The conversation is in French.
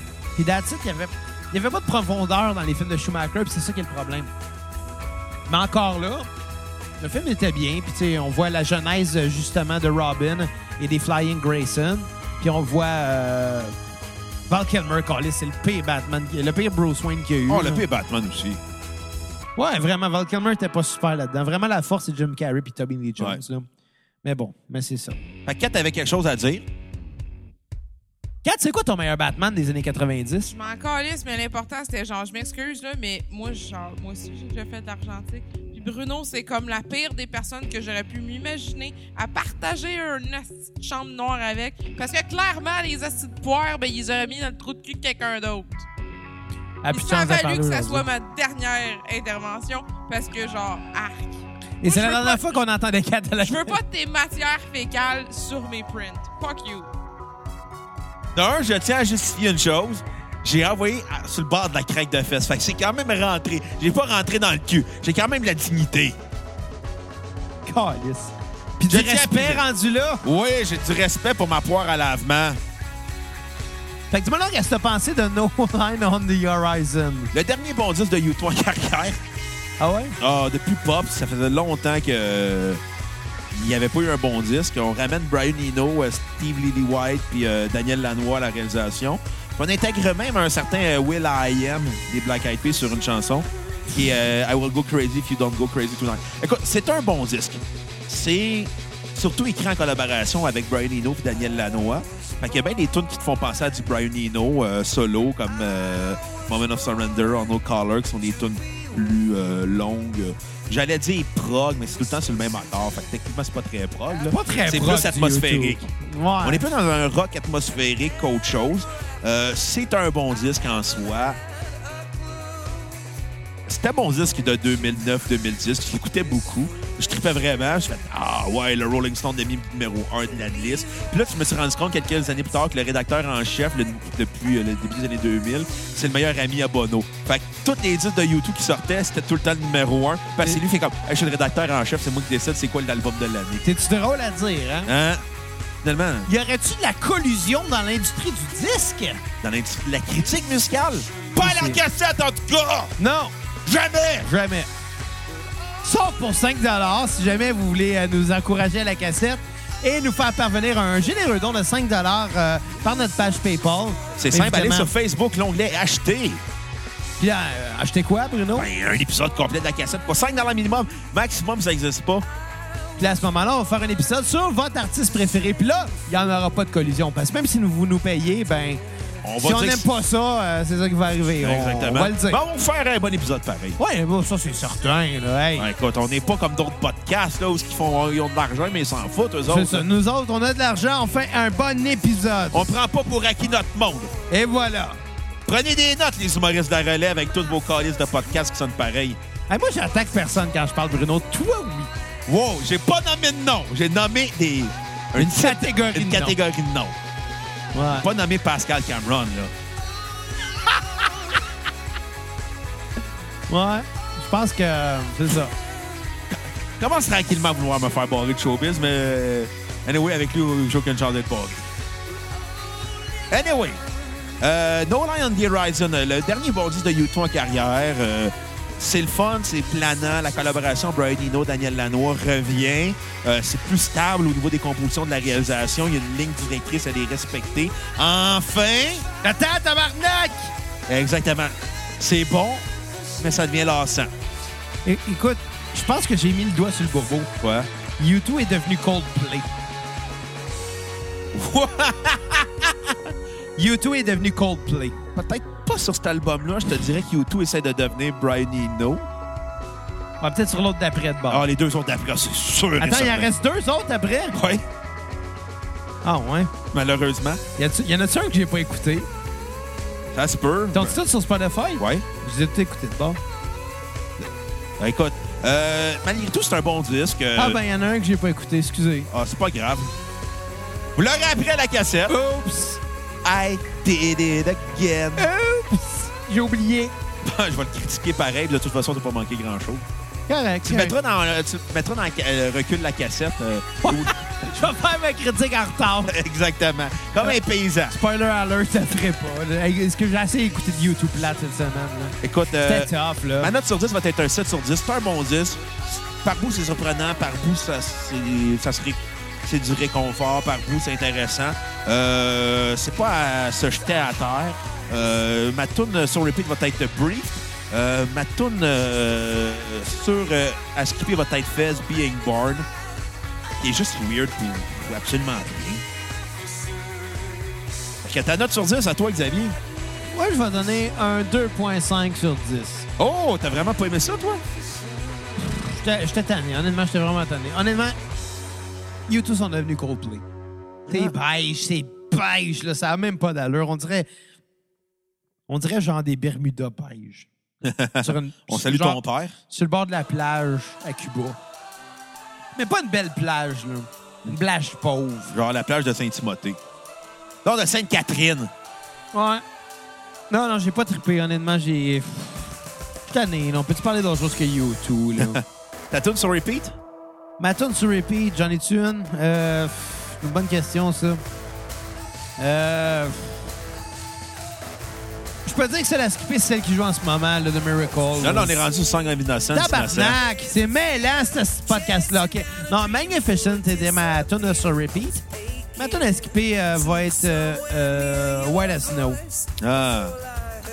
Puis that's it, il y avait, il y avait pas de profondeur dans les films de Schumacher, puis c'est ça qui est le problème. Mais encore là, le film était bien, puis tu sais, on voit la genèse euh, justement de Robin et des Flying Grayson, puis on voit euh, Val Kilmer, Collis, c'est le pire Batman, le pire Bruce Wayne qu'il y a eu. Oh, le là. pire Batman aussi. Ouais, vraiment, Val Kilmer était pas super là-dedans. Vraiment, la force, c'est Jim Carrey puis Tobey Lee Jones. Ouais. Là. Mais bon, mais c'est ça. Fait que Kat avait quelque chose à dire. Kat, c'est quoi ton meilleur Batman des années 90? Je m'en calisse, mais l'important, c'était genre, je m'excuse, là, mais moi, genre, moi aussi, j'ai déjà fait de l'argentique. Puis Bruno, c'est comme la pire des personnes que j'aurais pu m'imaginer à partager une asti de chambre noire avec. Parce que clairement, les astis de poire, ben, ils auraient mis dans le trou de cul de quelqu'un d'autre. Ah, Il puis s'en chance de valu parler que ça aujourd'hui. soit ma dernière intervention, parce que, genre, arc. Et c'est la je veux dernière pas- fois qu'on entendait Kat à la Je veux pas tes matières fécales sur mes prints. Fuck you. D'un, je tiens à justifier une chose. J'ai envoyé à- sur le bord de la craque de fesses. Fait que c'est quand même rentré. J'ai pas rentré dans le cul. J'ai quand même la dignité. Calisse. Puis du Je tiens à respect préciser- rendu là. Oui, j'ai du respect pour ma poire à lavement. Fait que dis-moi là, qu'est-ce que t'as pensé de No Line on the Horizon? Le dernier bon disque de U3 carrière, Ah ouais? ah, depuis Pop, ça faisait longtemps que euh, il n'y avait pas eu un bon disque. On ramène Brian Eno, euh, Steve Lillywhite puis euh, Daniel Lanois à la réalisation. Puis on intègre même un certain euh, Will I Am des Black Eyed Peas sur une chanson qui est euh, I Will Go Crazy If You Don't Go Crazy Tonight. Écoute, c'est un bon disque. C'est surtout écrit en collaboration avec Brian Eno et Daniel Lanois. Fait qu'il y a bien des tunes qui te font penser à du Brian Eno euh, solo comme euh, Moment of Surrender, On No Color, qui sont des tunes plus euh, longues. J'allais dire prog, mais c'est tout le temps sur le même accord. Fait que techniquement, c'est pas très prog. là. Pas très C'est proche plus du atmosphérique. YouTube. Ouais. On est plus dans un rock atmosphérique qu'autre chose. Euh, c'est un bon disque en soi. C'était un bon disque de 2009-2010. Je l'écoutais beaucoup. Je tripais vraiment. Je fais Ah ouais, le Rolling Stone de mis numéro 1 de la liste. Puis là, je me suis rendu compte quelques années plus tard que le rédacteur en chef, le- depuis euh, le début des années 2000, c'est le meilleur ami à Bono. Fait que tous les disques de YouTube qui sortaient, c'était tout le temps le numéro 1. Parce que c'est lui qui fait comme Hey, Je suis le rédacteur en chef, c'est moi qui décide c'est quoi l'album de l'année. T'es-tu drôle à dire, hein? Hein? Finalement. Y aurait-tu de la collusion dans l'industrie du disque? dans l'industrie de la critique musicale. Pas la c'est- cassette, en tout cas! Non, Jamais! jamais. Sauf pour 5 si jamais vous voulez euh, nous encourager à la cassette. et nous faire parvenir un généreux don de 5 euh, par notre page PayPal. C'est simple, hein? allez Évidemment. sur Facebook, l'onglet Acheter. Puis, euh, achetez quoi, Bruno? Ben, un épisode complet de la cassette. Pas 5 minimum. Maximum, ça n'existe pas. Puis là, à ce moment-là, on va faire un épisode sur votre artiste préféré. Puis là, il n'y en aura pas de collision. Parce que même si nous- vous nous payez, ben, On si on dire n'aime que- pas ça, euh, c'est ça qui va arriver. On- Exactement. On, va le dire. Ben, on va faire un bon épisode pareil. Ouais, bon, ça, c'est certain. Là, hey. Ben, écoute, on n'est pas comme d'autres podcasts là, où ils, font, ils ont de l'argent, mais ils s'en foutent, eux C'est autres. ça. Nous autres, on a de l'argent. On fait un bon épisode. On prend pas pour acquis notre monde. Et voilà. Prenez des notes, les humoristes de la relève, avec tous vos calices de podcasts qui sonnent pareils. Hey, moi, j'attaque personne quand je parle, Bruno. Toi, oui. Wow, j'ai pas nommé de nom. J'ai nommé des... Une catégorie Une de noms. catégorie de noms. Ouais. Pas nommé Pascal Cameron, là. Ouais. Je pense que euh, c'est ça. Commence tranquillement à vouloir me faire barrer de showbiz, mais... euh, Anyway, avec lui, j'ai aucune chance d'être barré. Anyway, euh, No Line on the Horizon, euh, le dernier bondis de YouTube en carrière. euh, c'est le fun, c'est planant. La collaboration Brian Eno, Daniel Lanois revient. Euh, c'est plus stable au niveau des compositions de la réalisation. Il y a une ligne directrice à les respecter. Enfin! Attends, tabarnak! Exactement. C'est bon, mais ça devient lassant. É- Écoute, je pense que j'ai mis le doigt sur le bourbeau. Quoi? U2 est devenu Coldplay. U2 est devenu Coldplay. Peut-être pas sur cet album-là. Je te dirais que U2 essaie de devenir Brian Eno. Ouais, peut-être sur l'autre d'après de bord. Ah, les deux autres d'après, c'est sûr. et Attends, il en certain. reste deux autres après? Ouais, Ah ouais. malheureusement. Y, a-tu- y en a-tu un que j'ai pas écouté? Ça se peut. T'as dit ça sur Spotify? Ouais. Euh. Je les ai tout écouté de bord. Ben, Écoute, euh, malgré tout, c'est un bon disque. euh, Ah ben, y en a un que j'ai pas écouté, excusez. ah, c'est pas grave. Vous l'aurez appris à la cassette. Oups! I did it again. Oups! J'ai oublié. Je vais le critiquer pareil. puis De toute façon, t'as pas manqué grand-chose. Correct. Tu le mettras dans, euh, tu le mettras dans le ca- euh, le recul de la cassette. euh, ou- Je vais faire ma critique en retard. Exactement. Euh, Comme un paysan. Spoiler alert, ça ferait pas. là. Hey, Est-ce que j'ai assez écouté de YouTube plate cette semaine? là? Écoute, euh, C'était tough, là. ma note sur 10 va être un 7 sur 10. C'est un bon 10. Par bout, c'est surprenant. Par bout, ça, c'est, ça se ré- c'est du réconfort. Par bout, c'est intéressant. Euh, c'est pas à se jeter à terre. Euh, ma tune sur repeat va être brief. Euh, ma tune euh, sur euh, à skipper va être Fez Being Born. Qui est juste weird pour, pour absolument rien. Fait que ta note sur 10 à toi, Xavier. Moi, je vais donner un 2.5 sur 10. Oh, t'as vraiment pas aimé ça, toi? J'étais j'étais tanné. Honnêtement, j'étais vraiment tanné. Honnêtement, YouTube sont devenus Coldplay. C'est beige, c'est beige, là. Ça a même pas d'allure. On dirait... On dirait genre des Bermudas beige. Sur une- On salue ton genre- père. Sur le bord de la plage à Cuba. Mais pas une belle plage, là. Une plage pauvre. Genre la plage de Saint-Timothée. Non, de Sainte-Catherine. Ouais. Non, non, j'ai pas trippé. Honnêtement, j'ai... Je suis tanné, là. On peut-tu parler d'autre chose que YouTube, là? Ta tune sur repeat? Ma tune sur repeat, j'en ai une. Euh, pff, une bonne question, ça. Euh, pff. je peux dire que c'est la skipper, c'est celle qui joue en ce moment, là, de Miracle. Là, là, on est rendu sang innocent. Tabarnak! C'est mêlant, ce ce podcast-là. OK. Non, Magnificent, c'était ma tune sur repeat. Ma tune à skipper euh, va être euh, euh, White as Snow. Ah,